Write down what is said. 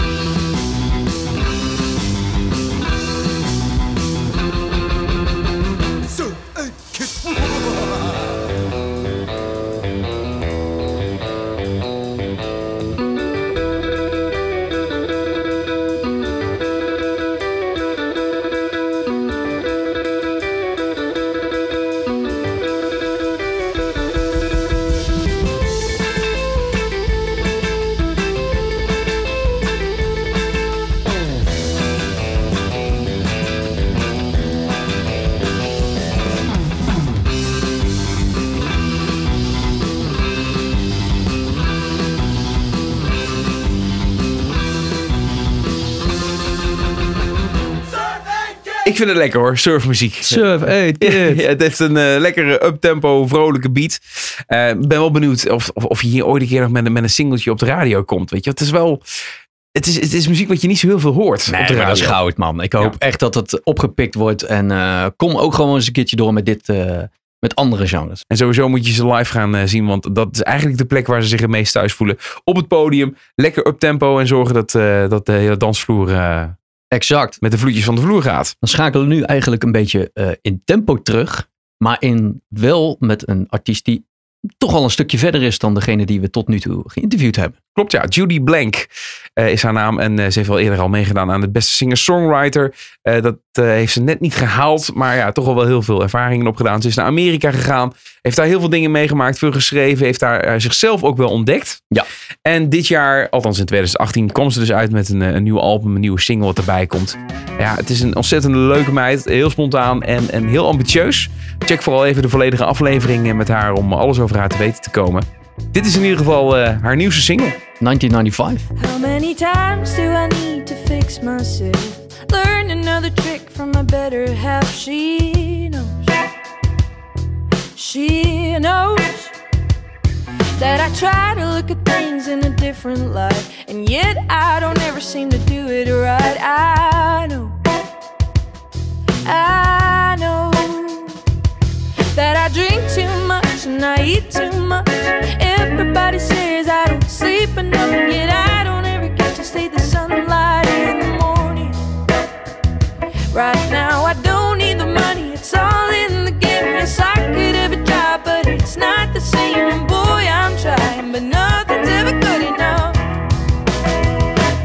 Ik vind het lekker hoor, surfmuziek. Surf 8 Ja, Kid. het heeft een eh, lekkere uptempo, vrolijke beat. Eh, Ik ben wel benieuwd of, of, of je hier ooit een keer nog met, een- met een singeltje op de radio komt. Weet je, het is wel. Het is, het is muziek wat je niet zo heel veel hoort. Nee, op de maar dat is radio. goud, man. Ik hoop Ja. echt dat het opgepikt wordt. En eh, kom ook gewoon eens een keertje door met dit, eh, met andere genres. En sowieso moet je ze live gaan zien, want dat is eigenlijk de plek waar ze zich het meest thuis voelen. Op het podium, lekker uptempo en zorgen dat, eh, dat de hele dansvloer eh, Exact. met de vloedjes van de vloer gaat. Dan schakelen we nu eigenlijk een beetje eh, in tempo terug. Maar in wel met een artiest die toch al een stukje verder is dan degene die we tot nu toe geïnterviewd hebben. Klopt, ja. Judy Blank eh, is haar naam. En eh, ze heeft wel eerder al meegedaan aan de beste singer-songwriter. Eh, dat heeft ze net niet gehaald. Maar ja, toch al wel heel veel ervaringen opgedaan. Ze is naar Amerika gegaan. Heeft daar heel veel dingen meegemaakt. Veel geschreven. Heeft daar zichzelf ook wel ontdekt. Ja. En dit jaar, althans in 2018, kwam ze dus uit met een, een nieuw album. Een nieuwe single wat erbij komt. Ja, het is een ontzettend leuke meid. Heel spontaan en, en heel ambitieus. Check vooral even de volledige aflevering met haar om alles over haar te weten te komen. Dit is in ieder geval eh, haar nieuwste single. 1995. How many times do I need to fix myself? Learn another trick from my better half. She knows. She knows that I try to look at things in a different light, and yet I don't ever seem to do it right. I know. I and I eat too much. Everybody says I don't sleep enough, yet I don't ever get to see the sunlight in the morning. Right now, I don't need the money, it's all in the game. Yes, I could a job, but it's not the same. And boy, I'm trying, but nothing's ever good enough.